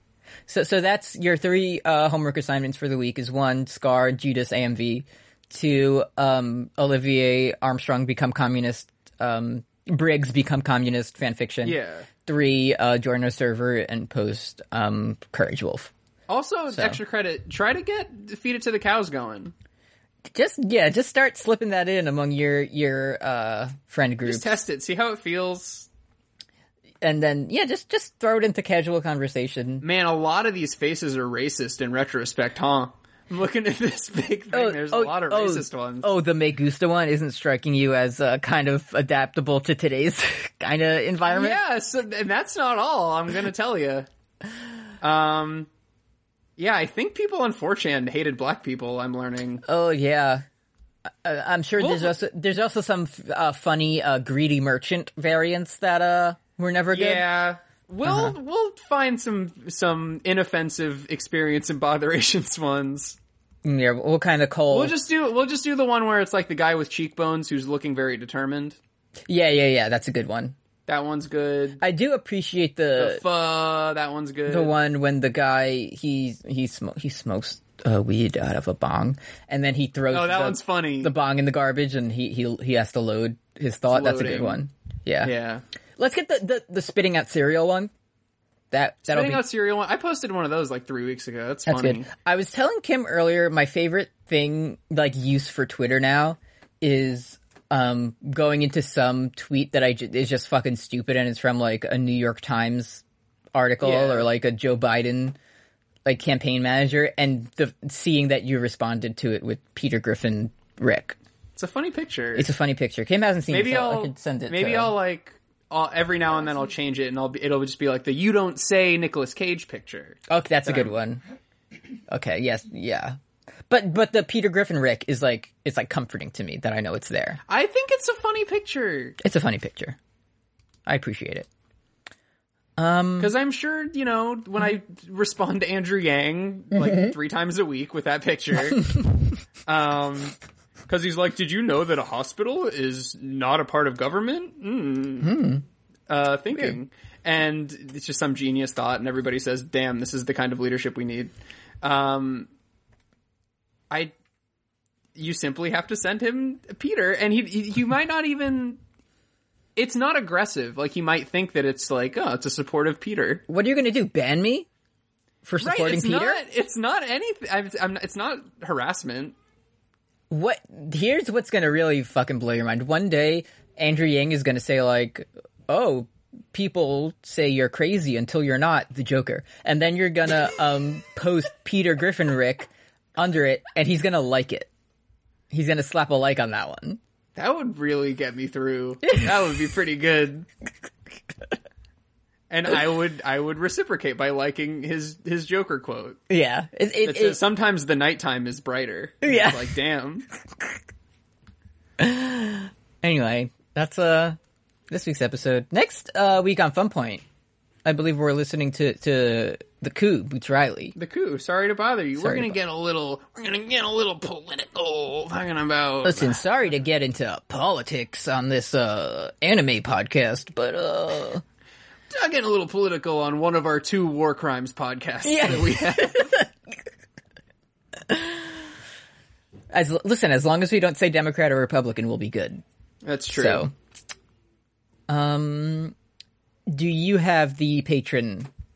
So, so that's your three uh, homework assignments for the week: is one, Scar, Judas, AMV; two, um, Olivier Armstrong become communist, um, Briggs become communist fan fiction; Yeah. Three, uh, join our server and post um, Courage Wolf. Also, extra credit. Try to get feed it to the cows going. Just yeah, just start slipping that in among your your uh, friend group, Just test it. See how it feels. and then yeah, just just throw it into casual conversation. Man, a lot of these faces are racist in retrospect, huh? I'm looking at this big thing. There's a lot of racist ones. Oh, the Megusta one isn't striking you as uh, kind of adaptable to today's kind of environment. yeah, so, and that's not all. I'm gonna tell you. Um, yeah, I think people on 4chan hated black people. I'm learning. Oh yeah. Uh, I'm sure there's also there's also some f- uh, funny uh, greedy merchant variants that uh were never good. Yeah. We'll Uh-huh. we'll find some some inoffensive experience and botherations ones. Mm, Yeah, we'll kind of call. We'll just do we'll just do the one where it's like the guy with cheekbones who's looking very determined. yeah, yeah, yeah. That's a good one. That one's good. I do appreciate the Fuh, that one's good. the one when the guy he he smo- he smokes uh, weed out of a bong and then he throws Oh, that the, one's funny. the bong in the garbage and he he he has to load his thought. That's a good Loading. one. Yeah. yeah. Let's get the, the the spitting out cereal one. That that'll Spitting be out cereal one. I posted one of those like three weeks ago. That's, That's funny. good. I was telling Kim earlier my favorite thing like use for Twitter now is um going into some tweet that I ju- is just fucking stupid and it's from like a New York Times article Yeah. or like a Joe Biden like campaign manager and the seeing that you responded to it with Peter Griffin Rick. It's a funny picture. It's a funny picture. Kim hasn't seen maybe it, so I'll I could send it Maybe to I'll like I'll, every now and then I'll change it and I'll be, it'll just be like the you don't say Nicolas Cage picture. Okay, that's a good one. Okay, yes, yeah. But but the Peter Griffin Rick is like it's like comforting to me that I know it's there. I think it's a funny picture It's a funny picture. I appreciate it. because I'm sure you know when I respond to Andrew Yang like three times a week with that picture. um. Because he's like, did you know that a hospital is not a part of government? Mm. Uh, thinking, and it's just some genius thought, and everybody says, "Damn, this is the kind of leadership we need." Um, I, you simply have to send him Peter, and he he, he might not even. It's not aggressive. Like he might think that it's like, oh, it's a supportive Peter. What are you going to do? Ban me for supporting right? It's Peter? not. It's not anything. I'm, I'm, it's not harassment. What? Here's what's going to really fucking blow your mind. One day, Andrew Yang is going to say like, "Oh, people say you're crazy until you're not the Joker," and then you're gonna um post Peter Griffin Rick under it, and he's gonna like it. He's gonna slap a like on that one. That would really get me through. That would be pretty good. And I would I would reciprocate by liking his his Joker quote. Yeah, it, it, It it- says sometimes the nighttime is brighter. Yeah. It's like damn. anyway, that's uh this week's episode. Next uh week on Fun Point, I believe we're listening to to the coup Boots Riley. The coup. Sorry to bother you. Sorry we're gonna to get a little we're gonna get a little political talking about Listen, sorry to get into politics on this uh anime podcast, but uh getting a little political on one of our two war crimes podcasts Yeah. that we have. as listen, as long as we don't say Democrat or Republican, we'll be good. That's true. So, um, do you have the patron